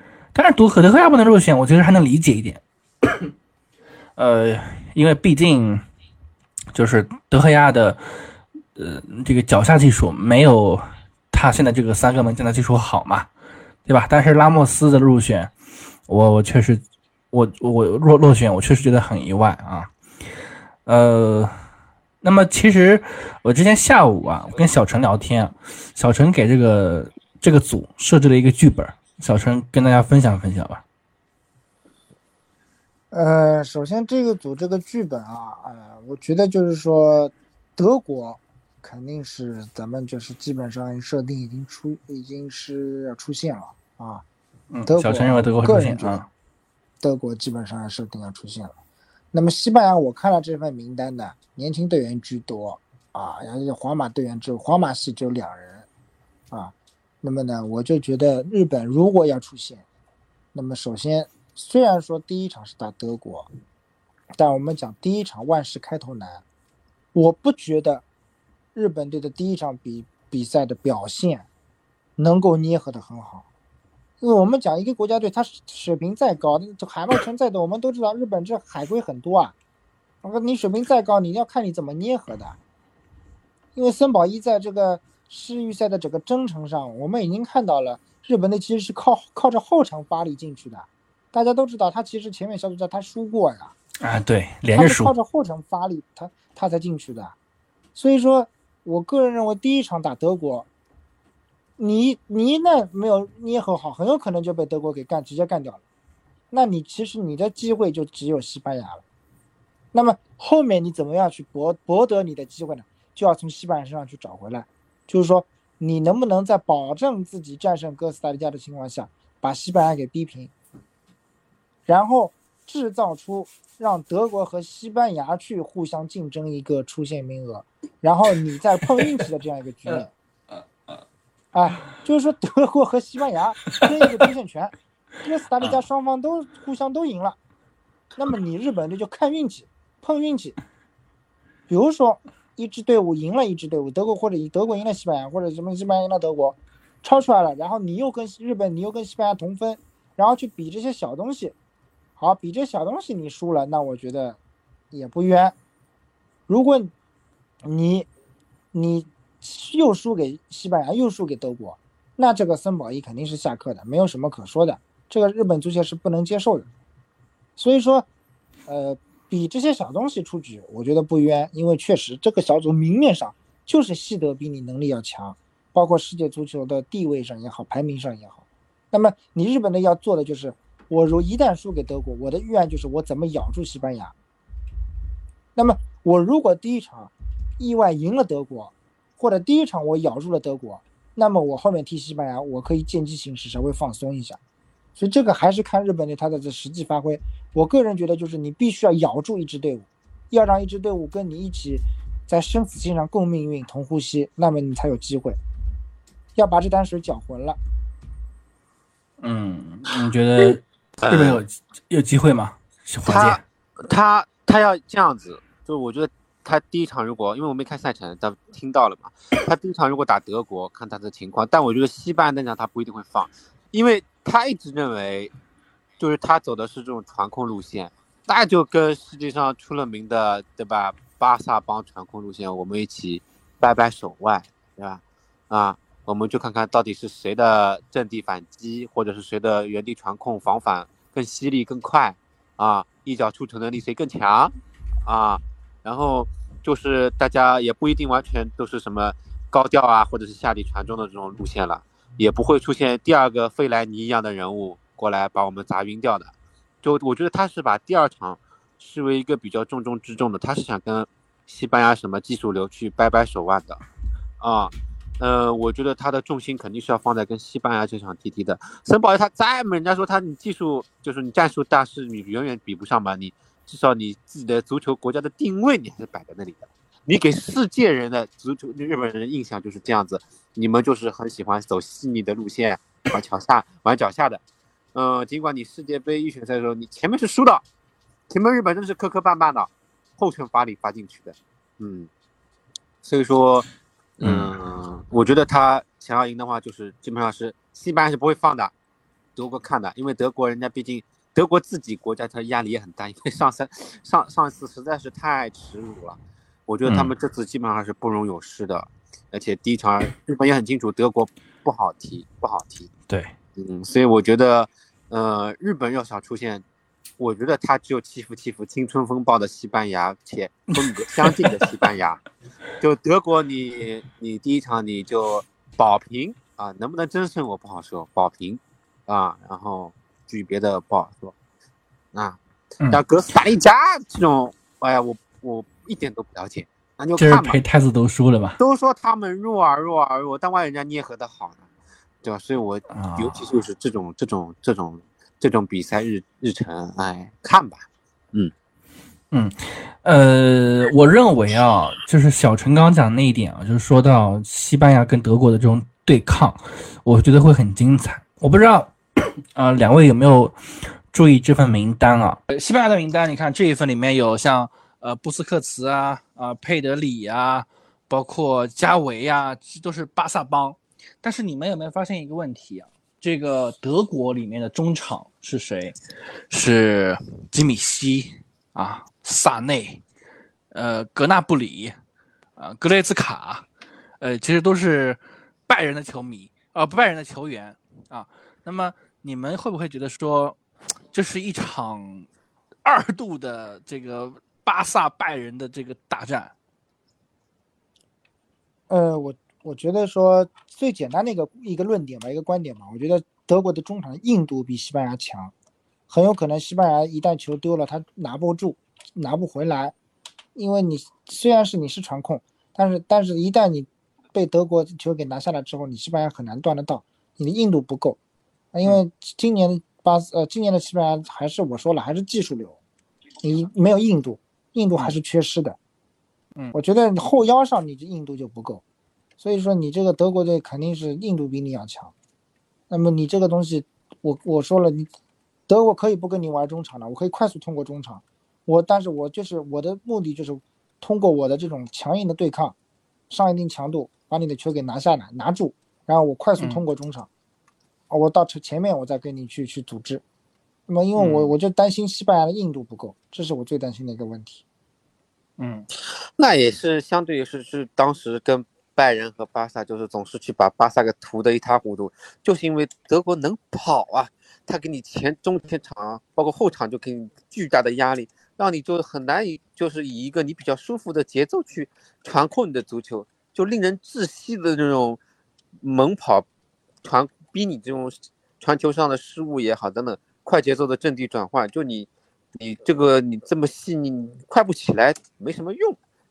但是德赫德赫亚不能入选，我觉得还能理解一点。呃，因为毕竟就是德赫亚的呃这个脚下技术没有他现在这个三个门将的技术好嘛，对吧？但是拉莫斯的入选，我我确实我我落落选，我确实觉得很意外啊。呃，那么其实我之前下午啊跟小陈聊天，小陈给这个这个组设置了一个剧本，小陈跟大家分享分享吧。呃，首先这个组这个剧本啊，呃，我觉得就是说，德国肯定是咱们就是基本上设定已经出，已经是要出现了啊。嗯，德国小陈认为德国会出现啊。德国基本上设定要出现了。那么西班牙，我看了这份名单呢年轻队员居多啊，然后皇马队员只有皇马系只有两人啊。那么呢，我就觉得日本如果要出现，那么首先。虽然说第一场是打德国，但我们讲第一场万事开头难，我不觉得日本队的第一场比比赛的表现能够捏合的很好，因为我们讲一个国家队，他水平再高，这海外存在的，我们都知道日本这海归很多啊，我说你水平再高，你要看你怎么捏合的，因为森保一在这个世预赛的整个征程上，我们已经看到了日本队其实是靠靠着后场发力进去的。大家都知道，他其实前面小组赛他输过呀，啊，对，连着输，靠着后程发力，他他才进去的。所以说，我个人认为第一场打德国，你你那没有捏合好，很有可能就被德国给干直接干掉了。那你其实你的机会就只有西班牙了。那么后面你怎么样去博博得你的机会呢？就要从西班牙身上去找回来，就是说你能不能在保证自己战胜哥斯达黎加的情况下，把西班牙给逼平。然后制造出让德国和西班牙去互相竞争一个出线名额，然后你再碰运气的这样一个局面。哎，就是说德国和西班牙争一个出线权，哥斯达黎加双方都互相都赢了，那么你日本队就看运气，碰运气。比如说一支队伍赢了一支队伍，德国或者德国赢了西班牙，或者什么西班牙赢了德国，超出来了，然后你又跟日本，你又跟西班牙同分，然后去比这些小东西。好，比这小东西你输了，那我觉得也不冤。如果你你又输给西班牙，又输给德国，那这个森保一肯定是下课的，没有什么可说的。这个日本足协是不能接受的。所以说，呃，比这些小东西出局，我觉得不冤，因为确实这个小组明面上就是西德比你能力要强，包括世界足球的地位上也好，排名上也好。那么你日本的要做的就是。我如一旦输给德国，我的预案就是我怎么咬住西班牙。那么我如果第一场意外赢了德国，或者第一场我咬住了德国，那么我后面踢西班牙，我可以见机行事，稍微放松一下。所以这个还是看日本队他的这实际发挥。我个人觉得就是你必须要咬住一支队伍，要让一支队伍跟你一起在生死线上共命运、同呼吸，那么你才有机会。要把这滩水搅浑了。嗯，你觉得？日本有有机会吗？他他他要这样子，就我觉得他第一场如果因为我没看赛程，但听到了嘛，他第一场如果打德国，看他的情况。但我觉得西班牙那场他不一定会放，因为他一直认为，就是他走的是这种传控路线，那就跟世界上出了名的对吧，巴萨帮传控路线，我们一起掰掰手腕，对吧？啊。我们就看看到底是谁的阵地反击，或者是谁的原地传控防反更犀利更快啊！一脚出球能力谁更强啊，然后就是大家也不一定完全都是什么高调啊，或者是下底传中的这种路线了，也不会出现第二个费莱尼一样的人物过来把我们砸晕掉的。就我觉得他是把第二场视为一个比较重中之重的，他是想跟西班牙什么技术流去掰掰手腕的，啊。呃，我觉得他的重心肯定是要放在跟西班牙这场踢踢的。森保一他再么，人家说他你技术就是你战术大师，你远远比不上吧？你至少你自己的足球国家的定位你还是摆在那里的。你给世界人的足球日本人的印象就是这样子，你们就是很喜欢走细腻的路线，玩脚下玩脚下的。嗯，尽管你世界杯预选赛的时候你前面是输的，前面日本真的是磕磕绊绊的，后程发力发进去的。嗯，所以说。嗯，我觉得他想要赢的话，就是基本上是西班牙是不会放的，德国看的，因为德国人家毕竟德国自己国家他压力也很大，因为上三上上一次实在是太耻辱了，我觉得他们这次基本上是不容有失的，而且第一场日本也很清楚德国不好踢不好踢，对，嗯，所以我觉得，呃，日本要想出现。我觉得他只有欺负欺负青春风暴的西班牙，且风格相近的西班牙。就德国，你你第一场你就保平啊，能不能争胜我不好说，保平啊，然后至于别的不好说啊。像格斯达黎加这种，哎呀，我我一点都不了解，那就看吧。陪太子都输了吧？都说他们弱啊弱啊弱，但万一人家捏合的好呢，对吧？所以我尤其就是这种这种这种。这种比赛日日程，哎，看吧，嗯嗯，呃，我认为啊，就是小陈刚讲那一点啊，就是说到西班牙跟德国的这种对抗，我觉得会很精彩。我不知道 啊，两位有没有注意这份名单啊？西班牙的名单，你看这一份里面有像呃布斯克茨啊啊佩德里啊，包括加维啊，都是巴萨帮。但是你们有没有发现一个问题啊？这个德国里面的中场是谁？是基米希啊，萨内，呃，格纳布里，啊，格雷兹卡，呃，其实都是拜仁的球迷啊，拜仁的球员啊。那么你们会不会觉得说，这是一场二度的这个巴萨拜仁的这个大战？呃，我。我觉得说最简单的一个一个论点吧，一个观点吧。我觉得德国的中场硬度比西班牙强，很有可能西班牙一旦球丢了，他拿不住，拿不回来。因为你虽然是你是传控，但是但是一旦你被德国球给拿下来之后，你西班牙很难断得到，你的硬度不够。因为今年巴呃今年的西班牙还是我说了还是技术流，你没有硬度，硬度还是缺失的。嗯，我觉得后腰上你的硬度就不够。所以说你这个德国队肯定是硬度比你要强，那么你这个东西，我我说了，你德国可以不跟你玩中场了，我可以快速通过中场，我但是我就是我的目的就是通过我的这种强硬的对抗，上一定强度把你的球给拿下来拿住，然后我快速通过中场，啊，我到前前面我再跟你去去组织，那么因为我我就担心西班牙的硬度不够，这是我最担心的一个问题。嗯，那也是相对于是是当时跟。拜仁和巴萨就是总是去把巴萨给屠得一塌糊涂，就是因为德国能跑啊，他给你前中前场包括后场就给你巨大的压力，让你就很难以就是以一个你比较舒服的节奏去传控你的足球，就令人窒息的这种猛跑传逼你这种传球上的失误也好等等快节奏的阵地转换，就你你这个你这么细腻快不起来没什么用。